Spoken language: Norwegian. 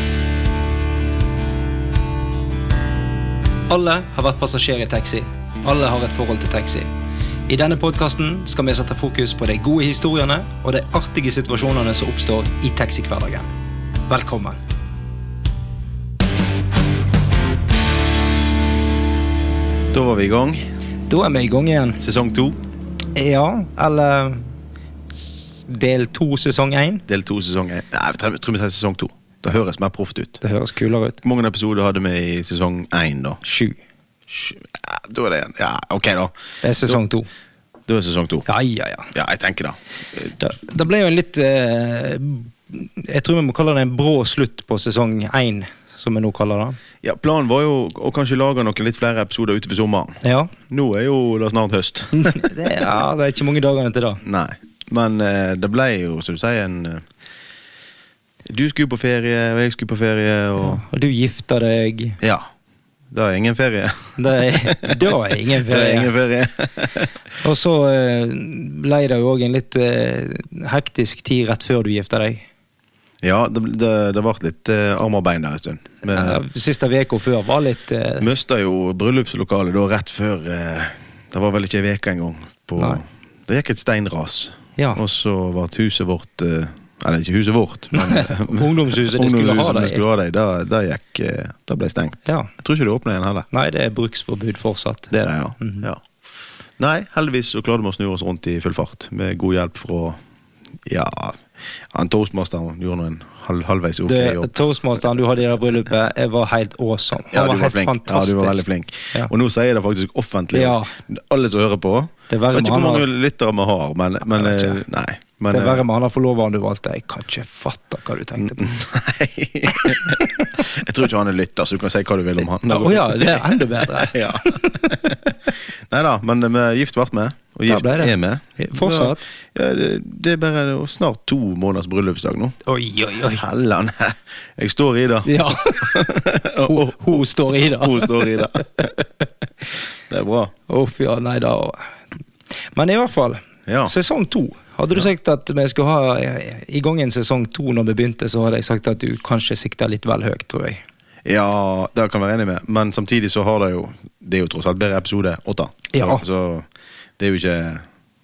Alle har vært passasjer i taxi. Alle har et forhold til taxi. I denne podkasten skal vi sette fokus på de gode historiene og de artige situasjonene som oppstår i taxihverdagen. Velkommen. Da var vi i gang. Da er vi i gang igjen. Sesong to. Ja, eller s- del to sesong én. Del to sesong én. Nei, vi tre- tror vi tar sesong to. Det høres mer proft ut. Det høres kulere ut. Hvor mange episoder hadde vi i sesong én, da? Sju. Sju. Ja, da er det en. Ja, ok, da. Det er sesong to. Da er sesong to. Ja, ja, ja. Ja, jeg tenker det. Det, det ble jo en litt eh, Jeg tror vi må kalle det en brå slutt på sesong én, som vi nå kaller det. Ja, Planen var jo å kanskje lage noen litt flere episoder utover sommeren. Ja. Nå er jo det snart høst. Det, ja, det er ikke mange dagene til det. Nei. Men eh, det ble jo, som du sier, en eh, Du skulle på ferie, og jeg skulle på ferie, og Og du gifter deg. Ja. Det er ingen ferie. Det er, da er ingen Det er ingen ferie. ferie. Og så eh, ble det jo òg en litt eh, hektisk tid rett før du gifter deg. Ja, det, det, det ble litt eh, arm og bein der en stund. Vi Eh, Siste uka før var litt eh, mista jo bryllupslokalet da rett før eh, Det var vel ikke ei uke engang. på- Nei. Ah. Det gikk et steinras. Ja. Og så ble huset vårt eh, Eller ikke huset vårt, men Ungdomshuset de skulle ha ungdomshuset vi deg i. skulle ha deg, det, det gikk eh, Det ble stengt. Ja. Jeg tror ikke det åpna igjen heller. Nei, det er bruksforbud fortsatt. Det er det, ja. Mhm. ja. Nei, heldigvis så klarte vi å snu oss rundt i full fart, med god hjelp fra ja, han toastmasteren gjorde nå en halv, halvveis ok Du, jobb. Toastmasteren du hadde i det bryllupet, jeg var helt awesome. Han Ja, var du var helt flink. fantastisk. Ja, du var veldig flink. Ja. Og nå sier jeg det faktisk offentlig. Ja. Alle som hører på. Det er Jeg verre vet med ikke hvor han mange har- lyttere vi har, men, men Jeg vet eh, Nei. Men, det er eh, verre med han der forloveren du valgte. Jeg kan ikke fatte hva du tenkte på. Nei. jeg tror ikke han er lytter, så du kan si hva du vil om han. Å ja, det er enda bedre. ja. Nei da, men eh, vi er gift vært med, og Der gift ble det. er med. Fortsatt. Ja, det, det er bare snart to måneders bryllupsdag nå. Oi, oi, oi. Helland, jeg står i det. Ja, hun, hun står i det. Hun står i det. Det er bra. Uff, ja, nei da. Men i hvert fall, Ja. sesong to. Hadde du sagt at vi skulle ha eh, i gang en sesong to når vi begynte, så hadde jeg sagt at du kanskje sikta litt vel høyt, tror jeg. Ja, det kan jeg være enig med, men samtidig så har det jo Det er jo tross alt bedre episode åtte. Ja. Så, så det er jo ikke